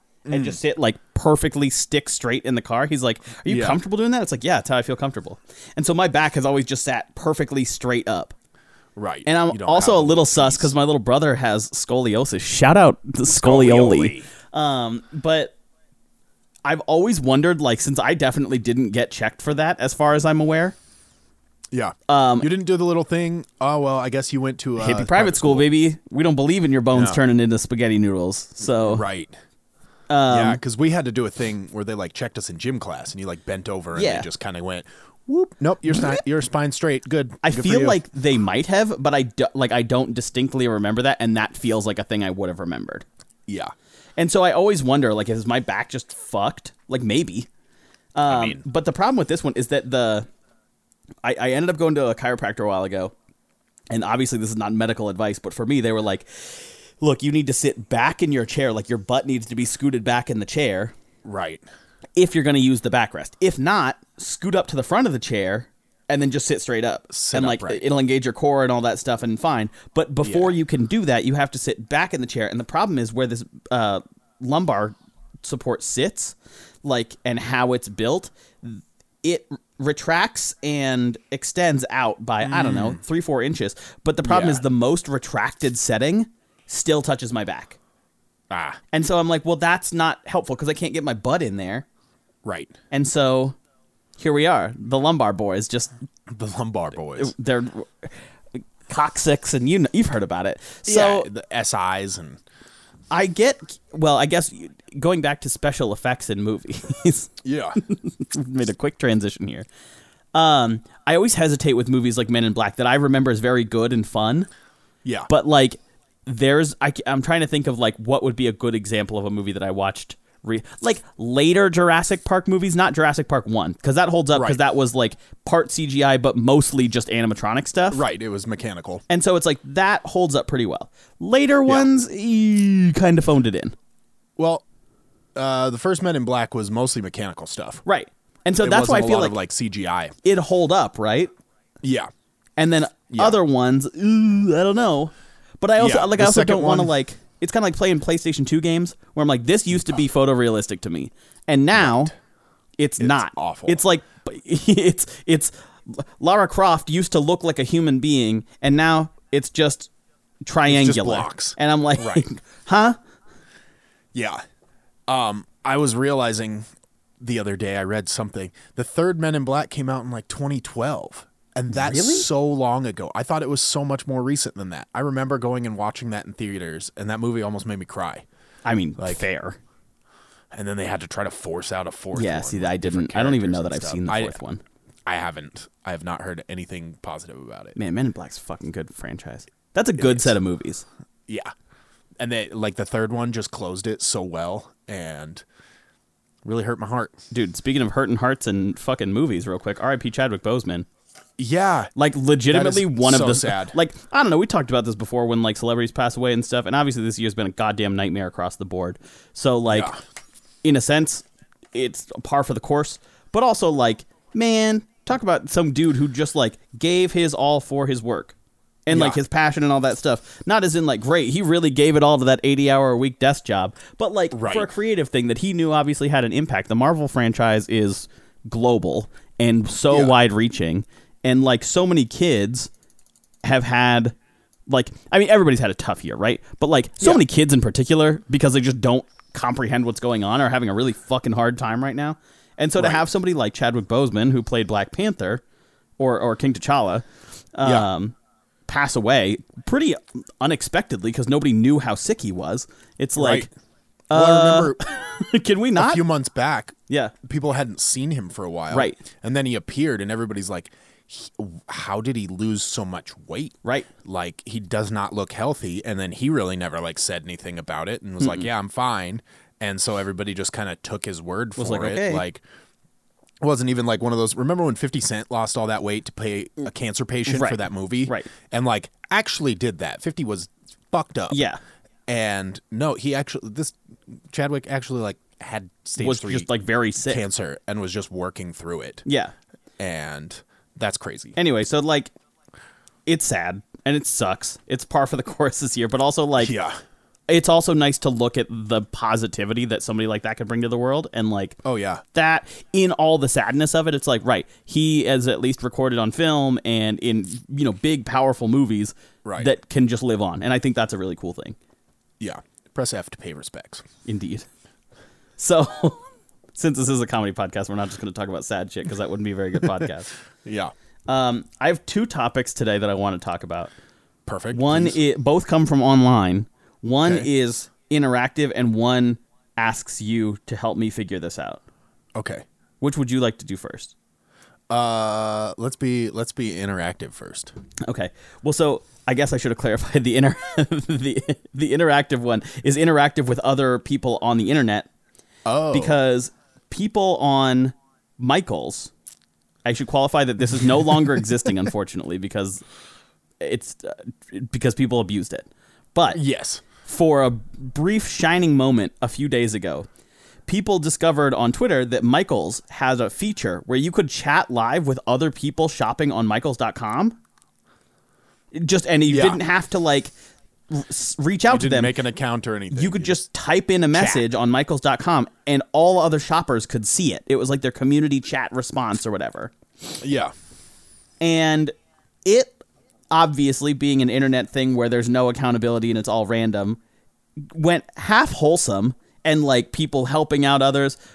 Mm. and just sit like perfectly stick straight in the car. He's like, "Are you Yeah. comfortable doing that?" It's like, "Yeah, that's how I feel comfortable." And so my back has always just sat perfectly straight up. Right. And You I'm don't also a have little sus because my little brother has scoliosis. Shout out to Scolioli. Um, but I've always wondered, like, since I definitely didn't get checked for that, as far as I'm aware. Yeah. Um, you didn't do the little thing. Oh well, I guess you went to uh, Hippie private, school, baby. We don't believe in your bones No. turning into spaghetti noodles. So Right. Um, yeah, because we had to do a thing where they like checked us in gym class, and you like bent over, and Yeah. they just kind of went, "Whoop, nope, your spine, your spine straight, good." I Good for feel you." like they might have, but I do, like I don't distinctly remember that, and that feels like a thing I would have remembered. yeah, And so I always wonder, like, is my back just fucked? Like, maybe. Um, mean- but the problem with this one is that the I, I ended up going to a chiropractor a while ago, and obviously this is not medical advice, but for me they were like, "Look, you need to sit back in your chair. Like your butt needs to be scooted back in the chair right. if you're going to use the backrest. If not, scoot up to the front of the chair." And then just sit straight up, Sit and up, like right. it'll engage your core and all that stuff, and fine. But before Yeah. you can do that, you have to sit back in the chair. And the problem is where this uh, lumbar support sits, like, and how it's built. It retracts and extends out by I don't know three four inches. But the problem Mm. Yeah. is the most retracted setting still touches my back, Ah, and so I'm like, well, that's not helpful because I can't get my butt in there. right. And so here we are, the lumbar boys, just The lumbar boys. they're coccyx, and you know, you've heard about it. So yeah, the SIs and I get well, I guess you- going back to special effects in movies, yeah, made a quick transition here. Um, I always hesitate with movies like Men in Black that I remember as very good and fun, yeah. but like there's I, am trying to think of like what would be a good example of a movie that I watched. Re- like later Jurassic Park movies, not Jurassic Park one, because that holds up because Right. that was like part CGI but mostly just animatronic stuff. right, it was mechanical. And so it's like that holds up pretty well. Later ones eh, kind of phoned it in. Well, uh, the first Men in Black was mostly mechanical stuff. Right. And so It that's why I wasn't a feel lot like, of like CGI. it hold up, right? Yeah, And then other ones, eh, I don't know. But I also Yeah, like the I also second don't want to one- like it's kind of like playing PlayStation 2 games where I'm like this used to be photorealistic to me and now it's, not. awful. It's like it's it's Lara Croft used to look like a human being and now it's just triangular. blocks. And I'm like, Right. "Huh? yeah. Um, I was realizing the other day I read something. The third Men in Black came out in like 2012. And that's Really? so long ago. I thought it was so much more recent than that. I remember going and watching that in theaters, and that movie almost made me cry. I mean, fair. and then they had to try to force out a fourth. Yeah, one see, with I different didn't. I don't characters even know and that I've stuff. seen the I- fourth one. I haven't. I have not heard anything positive about it. Man, Men in Black's a fucking good franchise. That's a good set of movies. Yeah. And they like the third one just closed it so well and really hurt my heart. Dude, speaking of hurting hearts and fucking movies, real quick, R.I.P. Chadwick Boseman. Yeah. Like, legitimately one so of the. sad. Like, I don't know. We talked about this before when, like, celebrities pass away and stuff. And obviously, this year's been a goddamn nightmare across the board. So, like, Yeah. in a sense, it's par for the course. But also, like, man, talk about some dude who just, like, gave his all for his work and, like, Yeah. his passion and all that stuff. Not as in, like, great, he really gave it all to that 80 hour a week desk job, but, like, Right. for a creative thing that he knew obviously had an impact. The Marvel franchise is global and so Yeah. wide reaching. And, like, so many kids have had like I mean everybody's had a tough year, right? But like so Yeah. many kids in particular because they just don't comprehend what's going on are having a really fucking hard time right now. And so to Right. have somebody like Chadwick Boseman who played Black Panther or or King T'Challa Yeah. um pass away pretty unexpectedly because nobody knew how sick he was. It's like right. Uh, well, I remember can we a not? few months back, yeah. people hadn't seen him for a while. Right. And then he appeared and everybody's like "He- how did he lose so much weight? Right. Like he does not look healthy and then he really never like said anything about it and was like, "Yeah, I'm fine." And so everybody just kind of took his word for like, it. "Okay." Like it wasn't even like one of those. Remember when 50 Cent lost all that weight to pay a cancer patient Right. for that movie? Right. And like actually did that. 50 was fucked up. Yeah. And no, he actually, this Chadwick actually like had stage Was three just like very sick. cancer and was just working through it. Yeah. And that's crazy. Anyway, so like it's sad and it sucks. It's par for the course this year, but also like yeah. it's also nice to look at the positivity that somebody like that could bring to the world and like Oh, yeah. that in all the sadness of it it's like right he is at least recorded on film and in you know big powerful movies Right. that can just live on and i think that's a really cool thing Yeah. Press F to pay respects. indeed so since this is a comedy podcast we're not just going to talk about sad shit because that wouldn't be a very good podcast Yeah. um, i have two topics today that i want to talk about Perfect. One Please. is both come from online. One Okay. is interactive, and one asks you to help me figure this out. okay. Which would you like to do first? Uh, let's be let's be interactive first. Okay. Well, so I guess I should have clarified the inter the the interactive one is interactive with other people on the internet Oh, because people on Michaels. I should qualify that this is no longer existing, unfortunately, because it's uh, because people abused it. But yes. for a brief shining moment a few days ago. People discovered on Twitter that Michaels has a feature where you could chat live with other people shopping on Michaels.com. Just and you Yeah. didn't have to like r- s- reach out to Didn't them. make an account or anything. you could just type in a message on Michaels.com and all other shoppers could see it. It was like their community chat response or whatever yeah. and it obviously being an internet thing where there's no accountability and it's all random went half wholesome and like people helping out others